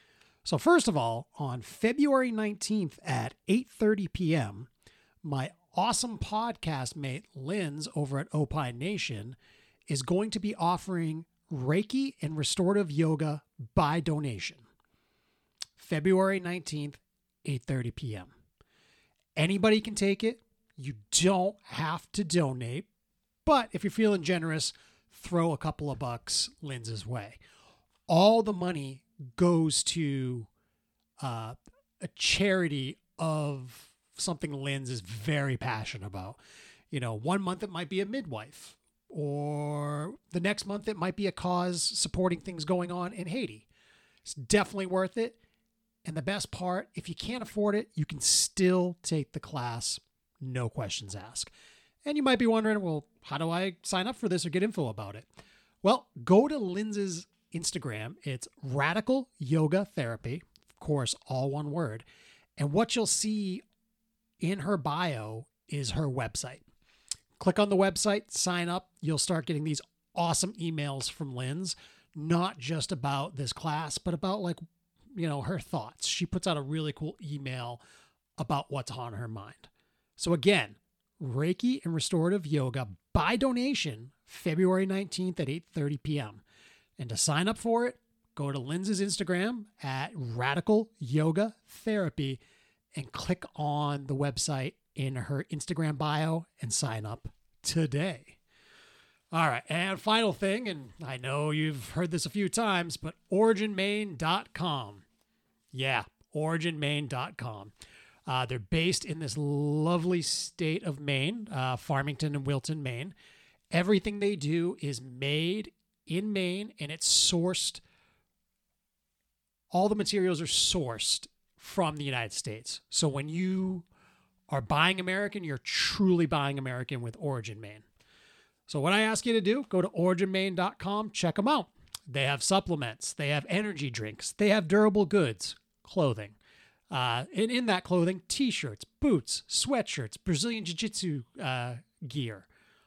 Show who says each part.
Speaker 1: So first of all, on February 19th at 8:30 p.m., my awesome podcast mate Lynn's over at Opine Nation is going to be offering Reiki and restorative yoga by donation. February 19th, 8:30 p.m. Anybody can take it. You don't have to donate, but if you're feeling generous, throw a couple of bucks Lynn's way. All the money goes to uh, a charity of something Lynn's is very passionate about. You know, one month it might be a midwife, or the next month it might be a cause supporting things going on in Haiti. It's definitely worth it. And the best part, if you can't afford it, you can still take the class, no questions asked. And you might be wondering, well, how do I sign up for this or get info about it? Well, go to Lindsay's Instagram. It's Radical Yoga Therapy, of course, all one word. And what you'll see in her bio is her website. Click on the website, sign up. You'll start getting these awesome emails from Lynn's, not just about this class, but about like, you know, her thoughts. She puts out a really cool email about what's on her mind. So, again, Reiki and restorative yoga by donation, February 19th at 8:30 p.m. And to sign up for it, go to Lindsay's Instagram at Radical Yoga Therapy and click on the website in her Instagram bio and sign up today. All right, and final thing, and I know you've heard this a few times, but originmain.com. Yeah, originmain.com. Uh, they're based in this lovely state of Maine, uh, Farmington and Wilton, Maine. Everything they do is made in Maine and it's sourced. All the materials are sourced from the United States. So when you are buying American, you're truly buying American with Origin Maine. So what I ask you to do, go to originmaine.com, check them out. They have supplements, they have energy drinks, they have durable goods, clothing. Uh, and in that clothing, t-shirts, boots, sweatshirts, Brazilian jiu-jitsu uh, gear.